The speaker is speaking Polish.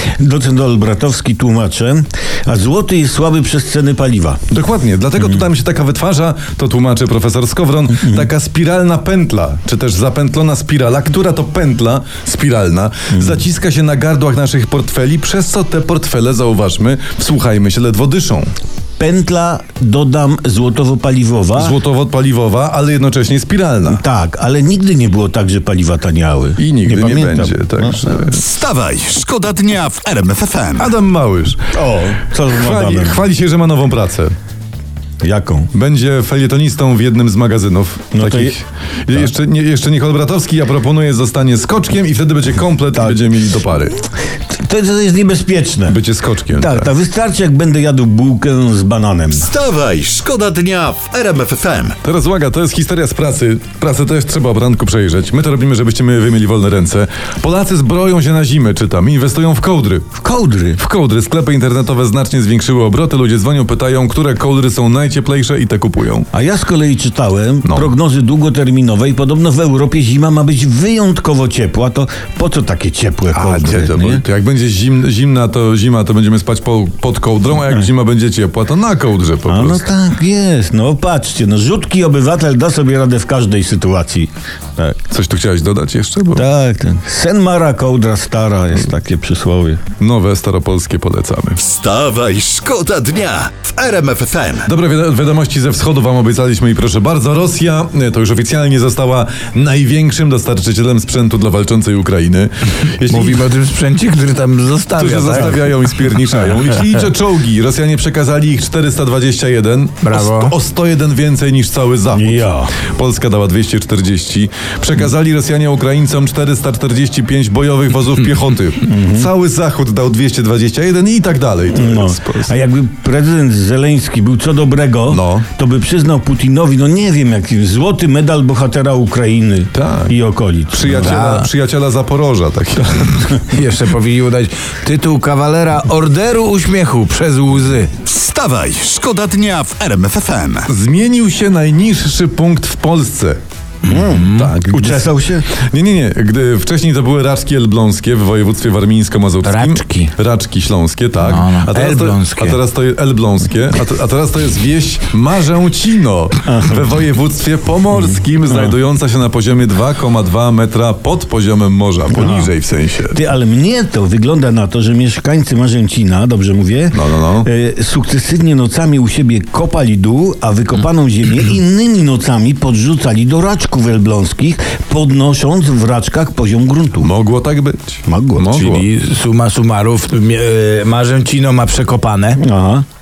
Docent Olbratowski tłumaczy, a złoty jest słaby przez ceny paliwa. Mhm. Dokładnie, dlatego tu nam się taka wytwarza, to tłumaczy profesor Skowron, taka spiralna pętla, czy też zapętlona spirala, która to pętla spiralna Mhm. zaciska się na gardłach naszych portfeli, przez co te portfele, zauważmy, wsłuchajmy się, ledwo dyszą. Pętla, dodam, złotowo-paliwowa. Złotowo-paliwowa, ale jednocześnie spiralna. tak, ale nigdy nie było tak, że paliwa taniały. I nigdy nie, No. pamiętam. No. będzie, tak, także... Wstawaj, szkoda dnia w RMF FM. Adam Małysz. O, co z Chwali, Adamem? chwali się, że ma nową pracę. Jaką? Będzie felietonistą w jednym z magazynów. No to takich. jeszcze, nie, jeszcze Nikol Bratowski, ja proponuję, zostanie skoczkiem i wtedy będzie komplet i będziemy mieli do pary. To, to jest niebezpieczne. Bycie skoczkiem. tak, tak, wystarczy jak będę jadł bułkę z bananem. Wstawaj, szkoda dnia w RMF FM. Teraz uwaga, to jest historia z pracy. Pracę też trzeba o ranku przejrzeć. My to robimy, żebyście my wy mieli wolne ręce. Polacy zbroją się na zimę, czytam, i inwestują w kołdry. Kołdry. W kołdry sklepy internetowe znacznie zwiększyły obroty, ludzie dzwonią, pytają, które kołdry są najcieplejsze i te kupują. A ja z kolei czytałem No. prognozy długoterminowe i podobno w Europie zima ma być wyjątkowo ciepła. To po co takie ciepłe A, kołdry? nie, to, nie? to jak będzie zim, zimna, to zima, to będziemy spać po, pod kołdrą, a jak zima będzie ciepła, to na kołdrze po Tak. A no prostu. tak jest, no patrzcie, no rzutki obywatel da sobie radę w każdej sytuacji. Tak. Coś tu chciałeś dodać jeszcze? Bo Tak, ten. Sen Mara kołdra stara jest takie przysłowie. Nowe staropolskie polecamy. Wstawaj, szkoda dnia w RMF FM. Dobre wiado- wiadomości ze wschodu wam obiecaliśmy i proszę bardzo, Rosja e, to już oficjalnie została największym dostarczycielem sprzętu dla walczącej Ukrainy. Jeśli Mówimy o tym sprzęcie, który tam którzy zostawia. Tak? zostawiają i spierniczają. Jeśli liczę czołgi, Rosjanie przekazali ich 421, Brawo. O, sto- o 101 więcej niż cały Zachód. Ja. Polska dała 240. Przekazali Rosjanie Ukraińcom 445 bojowych wozów piechoty. Mhm. Cały Zachód dał 221 i tak dalej. To No. jest po prostu- A jakby prezydent Zeleński był co dobrego, No. to by przyznał Putinowi, no nie wiem, jaki złoty medal bohatera Ukrainy Tak. i okolic. Przyjaciela, przyjaciela Zaporoża. Tak. Jeszcze powinni udać tytuł kawalera Orderu Uśmiechu przez łzy. Wstawaj, szkoda dnia w RMF FM. Zmienił się najniższy punkt w Polsce. Hmm? tak. Uczesał się? Nie, nie, nie. Gdy wcześniej to były raczki elbląskie w województwie warmińsko-mazurskim. Raczki. Raczki śląskie, tak. No, no. A, teraz to, Elbląskie. a teraz to jest elbląskie, a, te- a teraz to jest wieś Marzęcino we województwie No. pomorskim, znajdująca się na poziomie 2,2 metra pod poziomem morza, No. poniżej w sensie. Ty, ale mnie to wygląda na to, że mieszkańcy Marzęcina, dobrze mówię, No, no, no. E, sukcesywnie nocami u siebie kopali dół, a wykopaną ziemię innymi nocami podrzucali do raczków elbląskich, podnosząc w raczkach poziom gruntu. Mogło tak być. Mogło, Czyli suma summarów, mie- e, Marzęcino ma przekopane, Aha.